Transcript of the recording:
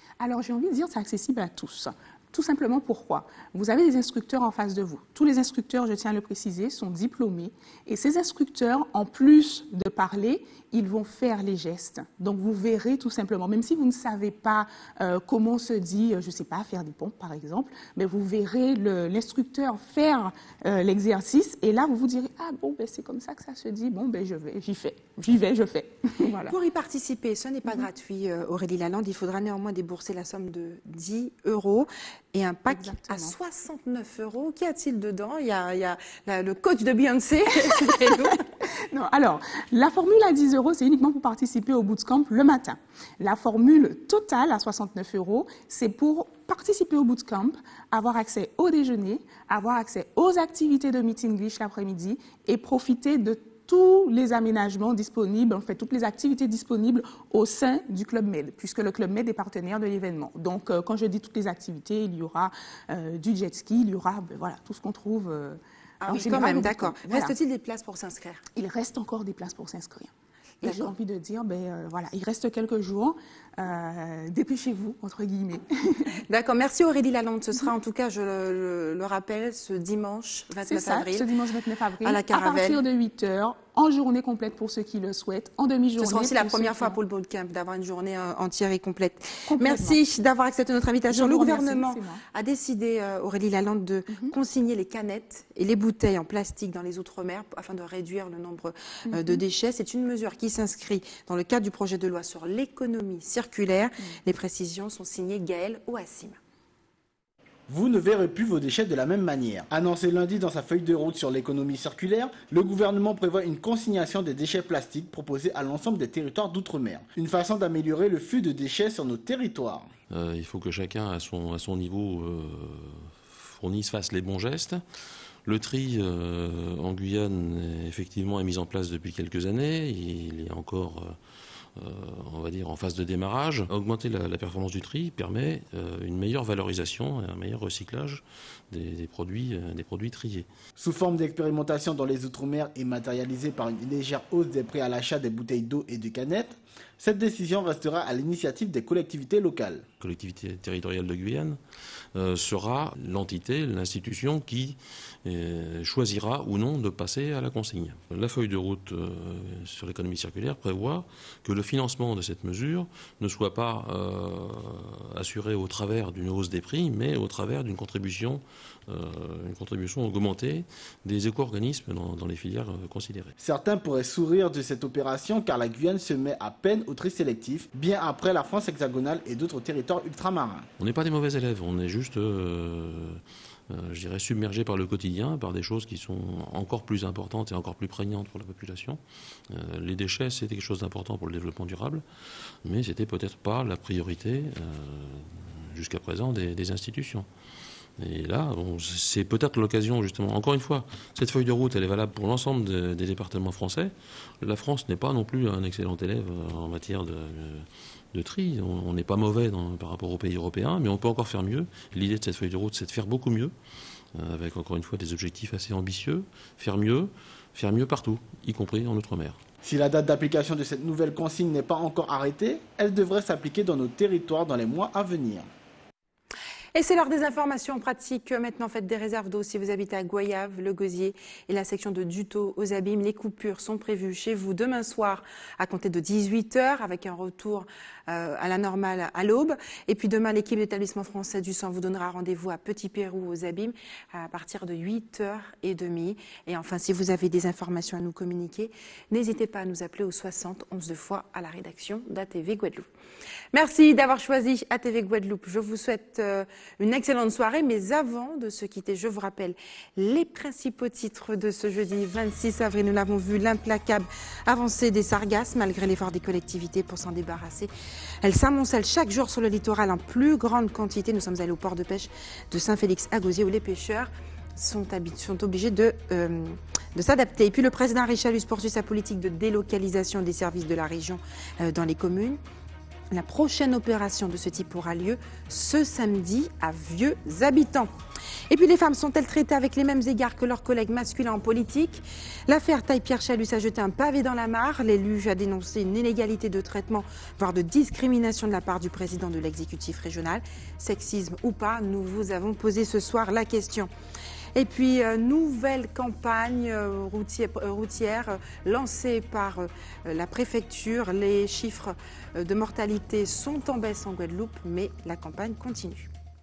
Alors j'ai envie de dire c'est accessible à tous. Tout simplement pourquoi? Vous avez des instructeurs en face de vous. Tous les instructeurs, je tiens à le préciser, sont diplômés. Et ces instructeurs, en plus de parler, ils vont faire les gestes. Donc vous verrez tout simplement, même si vous ne savez pas euh, comment se dit, je ne sais pas, faire des pompes par exemple, mais vous verrez l'instructeur faire euh, l'exercice et là vous vous direz, ah bon, ben, c'est comme ça que ça se dit, bon, ben, je vais, j'y fais, j'y vais, je fais. voilà. Pour y participer, ce n'est pas mhm. gratuit, Aurélie Lalande, il faudra néanmoins débourser la somme de 10 euros et un pack à 69 euros. Qu'y a-t-il dedans? Il y a, il y a le coach de Beyoncé. non, alors, la formule à 10 euros, c'est uniquement pour participer au bootcamp le matin. La formule totale à 69 euros, c'est pour participer au bootcamp, avoir accès au déjeuner, avoir accès aux activités de meeting English l'après-midi et profiter de tous les aménagements disponibles, en fait, toutes les activités disponibles au sein du Club Med, puisque le Club Med est partenaire de l'événement. Donc, euh, quand je dis toutes les activités, il y aura euh, du jet ski, il y aura ben, voilà, tout ce qu'on trouve. Euh, ah oui, quand même, d'accord. Reste-t-il des places pour s'inscrire? Il reste encore des places pour s'inscrire. Et j'ai envie de dire, ben euh, voilà, il reste quelques jours. Euh, dépêchez-vous, entre guillemets. D'accord, merci Aurélie Lalande. Ce sera en tout cas, je le, le rappelle, ce dimanche 29 ça, avril. ce dimanche 29 avril. À la Caravelle. À partir de 8 heures, en journée complète pour ceux qui le souhaitent, en demi-journée. Ce sera aussi la première fois pour le bootcamp d'avoir une journée euh, entière et complète. Merci d'avoir accepté notre invitation. Je Le gouvernement a décidé, euh, Aurélie Lalande, de Mhm. consigner les canettes et les bouteilles en plastique dans les Outre-mer afin de réduire le nombre euh, de Mhm. déchets. C'est une mesure qui s'inscrit dans le cadre du projet de loi sur l'économie circulaire. Mhm. Les précisions sont signées Gaël Ouassim. Vous ne verrez plus vos déchets de la même manière. Annoncé lundi dans sa feuille de route sur l'économie circulaire, le gouvernement prévoit une consignation des déchets plastiques proposée à l'ensemble des territoires d'outre-mer. Une façon d'améliorer le flux de déchets sur nos territoires. Euh, il faut que chacun, à son, à son niveau, euh, fournisse, fasse les bons gestes. Le tri euh, en Guyane, effectivement, est mis en place depuis quelques années. Il est encore, euh, on va dire, en phase de démarrage. Augmenter la, performance du tri permet euh, une meilleure valorisation et un meilleur recyclage des, des produits, euh, des produits triés. Sous forme d'expérimentation dans les Outre-mer et matérialisée par une légère hausse des prix à l'achat des bouteilles d'eau et de canettes, cette décision restera à l'initiative des collectivités locales. La collectivité territoriale de Guyane euh, sera l'entité, l'institution qui euh, choisira ou non de passer à la consigne. La feuille de route euh, sur l'économie circulaire prévoit que le financement de cette mesure ne soit pas assuré au travers d'une hausse des prix, mais au travers d'une contribution, une contribution augmentée des éco-organismes dans, dans les filières considérées. Certains pourraient sourire de cette opération car la Guyane se met à au tri sélectif, bien après la France hexagonale et d'autres territoires ultramarins. On n'est pas des mauvais élèves, on est juste, euh, euh, je dirais, submergés par le quotidien, par des choses qui sont encore plus importantes et encore plus prégnantes pour la population. Euh, les déchets, c'était quelque chose d'important pour le développement durable, mais c'était peut-être pas la priorité jusqu'à présent des institutions. Et là, c'est peut-être l'occasion, justement, encore une fois, cette feuille de route, elle est valable pour l'ensemble de- des départements français. La France n'est pas non plus un excellent élève euh, en matière de, de tri. On n'est pas mauvais par rapport aux pays européens, mais on peut encore faire mieux. L'idée de cette feuille de route, c'est de faire beaucoup mieux, euh, avec encore une fois des objectifs assez ambitieux. Faire mieux, faire mieux partout, y compris en Outre-mer. Si la date d'application de cette nouvelle consigne n'est pas encore arrêtée, elle devrait s'appliquer dans nos territoires dans les mois à venir. Et c'est l'heure des informations pratiques. Maintenant, faites des réserves d'eau si vous habitez à Goyave, Le Gosier et la section de Duto aux Abîmes. Les coupures sont prévues chez vous demain soir à compter de 18h avec un retour euh, à la normale à l'aube. Et puis demain, l'équipe d'établissement français du sang vous donnera rendez-vous à Petit Pérou aux Abîmes à partir de 8h30. Et enfin, si vous avez des informations à nous communiquer, n'hésitez pas à nous appeler au 60 11 deux fois à la rédaction d'ATV Guadeloupe. Merci d'avoir choisi ATV Guadeloupe. Je vous souhaite euh, une excellente soirée. Mais avant de se quitter, je vous rappelle les principaux titres de ce jeudi 26 avril. Nous l'avons vu, l'implacable avancée des sargasses malgré l'effort des collectivités pour s'en débarrasser. Elle s'amoncelle chaque jour sur le littoral en plus grande quantité. Nous sommes allés au port de pêche de Saint-Félix à où les pêcheurs sont, obligés de, euh, de s'adapter. Et puis le président Richalus poursuit sa politique de délocalisation des services de la région euh, dans les communes. La prochaine opération de ce type aura lieu ce samedi à Vieux Habitants. Et puis les femmes sont-elles traitées avec les mêmes égards que leurs collègues masculins en politique? L'affaire Taille-Pierre Chalus a jeté un pavé dans la mare. L'élu a dénoncé une inégalité de traitement, voire de discrimination de la part du président de l'exécutif régional. Sexisme ou pas, nous vous avons posé ce soir la question. Et puis, euh, nouvelle campagne euh, routière, euh, routière, lancée par la préfecture. Les chiffres de mortalité sont en baisse en Guadeloupe, mais la campagne continue.